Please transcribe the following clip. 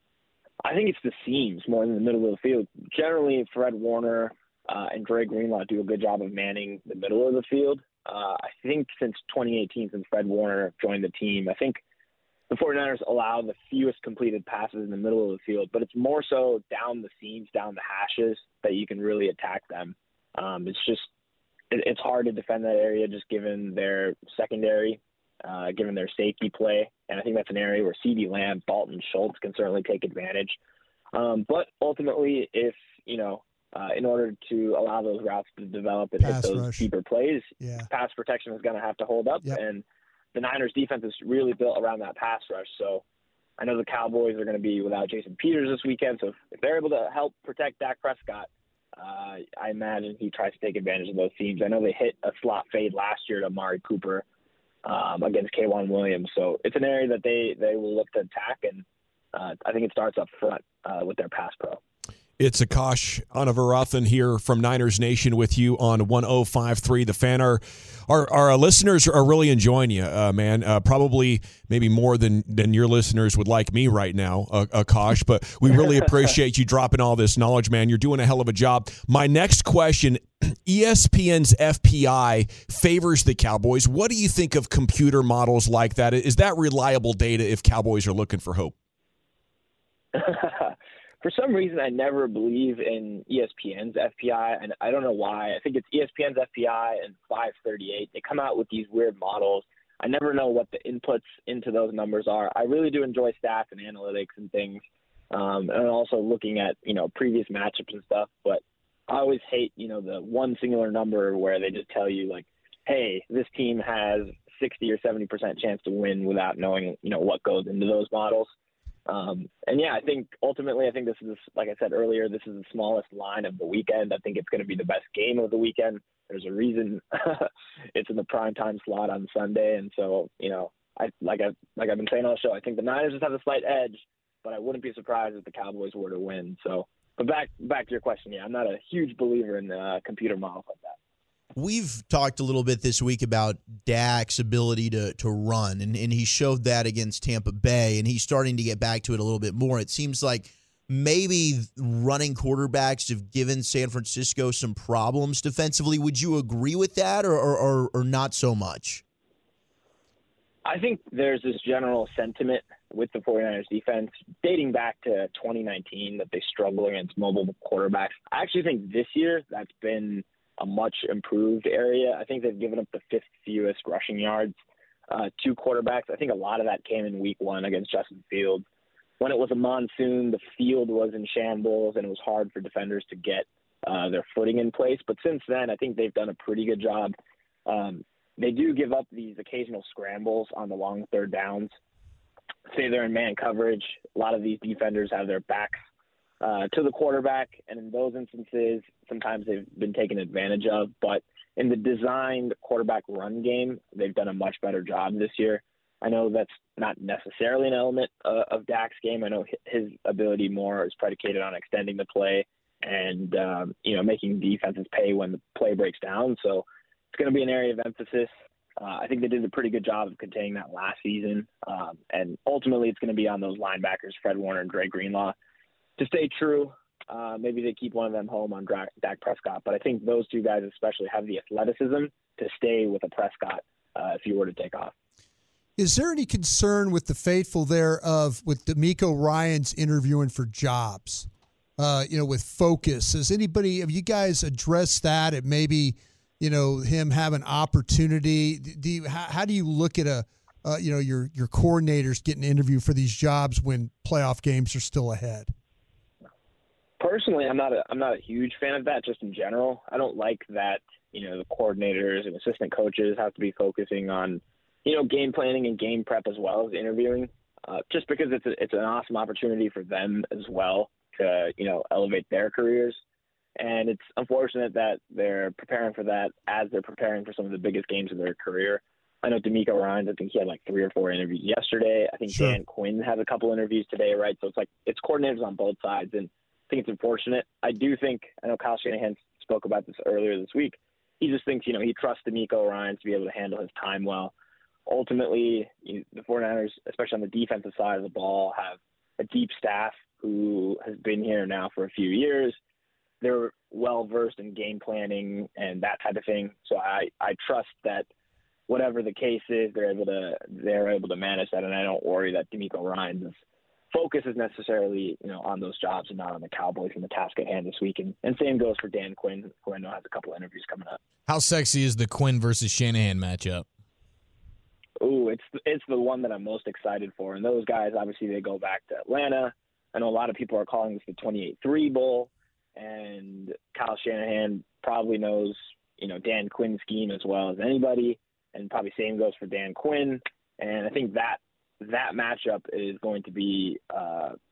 I think it's the seams more than the middle of the field. Generally, Fred Warner uh, and Dre Greenlaw do a good job of manning the middle of the field. Uh, I think since 2018, since Fred Warner joined the team, I think the 49ers allow the fewest completed passes in the middle of the field, but it's more so down the seams, down the hashes that you can really attack them. Um, it's just it, it's hard to defend that area just given their secondary, uh, given their safety play, and I think that's an area where CeeDee Lamb, Dalton Schultz can certainly take advantage. Um, but ultimately, if you know uh, in order to allow those routes to develop and pass hit those rush. deeper plays, yeah. pass protection is going to have to hold up. Yep. And the Niners defense is really built around that pass rush. So I know the Cowboys are going to be without Jason Peters this weekend. So if they're able to help protect Dak Prescott, uh, I imagine he tries to take advantage of those teams. I know they hit a slot fade last year to Amari Cooper um, against K'Waun Williams. So it's an area that they, they will look to attack. And uh, I think it starts up front uh, with their pass pro. It's Akash Anavarathan here from Niners Nation with you on 105.3 The Fan. Our, our, our listeners are really enjoying you, uh, man. Uh, probably maybe more than, than your listeners would like me right now, uh, Akash. But we really appreciate you dropping all this knowledge, man. You're doing a hell of a job. My next question ESPN's FPI favors the Cowboys. What do you think of computer models like that? Is that reliable data if Cowboys are looking for hope? for some reason I never believe in ESPN's FPI, and I don't know why. I think it's ESPN's FPI and 538. They come out with these weird models. I never know what the inputs into those numbers are. I really do enjoy stats and analytics and things, um, and also looking at you know previous matchups and stuff. But I always hate you know the one singular number where they just tell you like, hey, this team has 60 or 70 percent chance to win without knowing you know what goes into those models. Um, and yeah, I think ultimately, I think this is, like I said earlier, this is the smallest line of the weekend. I think it's going to be the best game of the weekend. There's a reason it's in the prime time slot on Sunday, and so you know, I like I like I've been saying all the show. I think the Niners just have a slight edge, but I wouldn't be surprised if the Cowboys were to win. So, but back back to your question, yeah, I'm not a huge believer in uh, computer models like that. We've talked a little bit this week about Dak's ability to to run, and, and he showed that against Tampa Bay, and he's starting to get back to it a little bit more. It seems like maybe running quarterbacks have given San Francisco some problems defensively. Would you agree with that, or or, or, not so much? I think there's this general sentiment with the 49ers defense dating back to 2019 that they struggle against mobile quarterbacks. I actually think this year that's been – a much improved area. I think they've given up the fifth fewest rushing yards uh, to quarterbacks. I think a lot of that came in week one against Justin Fields. When it was a monsoon, the field was in shambles and it was hard for defenders to get uh, their footing in place. But since then, I think they've done a pretty good job. Um, they do give up these occasional scrambles on the long third downs. Say they're in man coverage. A lot of these defenders have their backs uh, to the quarterback, and in those instances, sometimes they've been taken advantage of. But in the designed quarterback run game, they've done a much better job this year. I know that's not necessarily an element uh, of Dak's game. I know his ability more is predicated on extending the play and um, you know making defenses pay when the play breaks down. So it's going to be an area of emphasis. Uh, I think they did a pretty good job of containing that last season, um, and ultimately it's going to be on those linebackers, Fred Warner and Dre Greenlaw, to stay true. Uh, maybe they keep one of them home on Dak Prescott, but I think those two guys especially have the athleticism to stay with a Prescott uh, if you were to take off. Is there any concern with the faithful there of with DeMeco Ryans interviewing for jobs? Uh, you know, with focus. Has anybody have you guys addressed that? It maybe you know him having opportunity. Do you how, how do you look at a uh, you know your your coordinators getting interviewed for these jobs when playoff games are still ahead? Personally, I'm not a I'm not a huge fan of that. Just in general, I don't like that. You know, the coordinators and assistant coaches have to be focusing on, you know, game planning and game prep as well as interviewing. Uh, just because it's a, it's an awesome opportunity for them as well to you know elevate their careers. And it's unfortunate that they're preparing for that as they're preparing for some of the biggest games of their career. I know DeMeco Ryans, I think he had like three or four interviews yesterday. I think sure. Dan Quinn has a couple interviews today, right? So it's like it's coordinators on both sides. And think it's unfortunate. I do think I know Kyle Shanahan spoke about this earlier this week. He just thinks you know he trusts DeMeco Ryan to be able to handle his time well. Ultimately, you know, the 49ers, especially on the defensive side of the ball, have a deep staff who has been here now for a few years. They're well versed in game planning and that type of thing. So I, I trust that whatever the case is, they're able to they're able to manage that, and I don't worry that DeMeco Ryan is focus is necessarily you know on those jobs and not on the Cowboys and the task at hand this week. And, and same goes for Dan Quinn, who I know has a couple interviews coming up. How sexy is the Quinn versus Shanahan matchup? Ooh, it's it's the one that I'm most excited for. And those guys, obviously, they go back to Atlanta. I know a lot of people are calling this the 28-3 Bowl, and Kyle Shanahan probably knows you know Dan Quinn's scheme as well as anybody, and probably same goes for Dan Quinn. And I think that that matchup is going to be uh,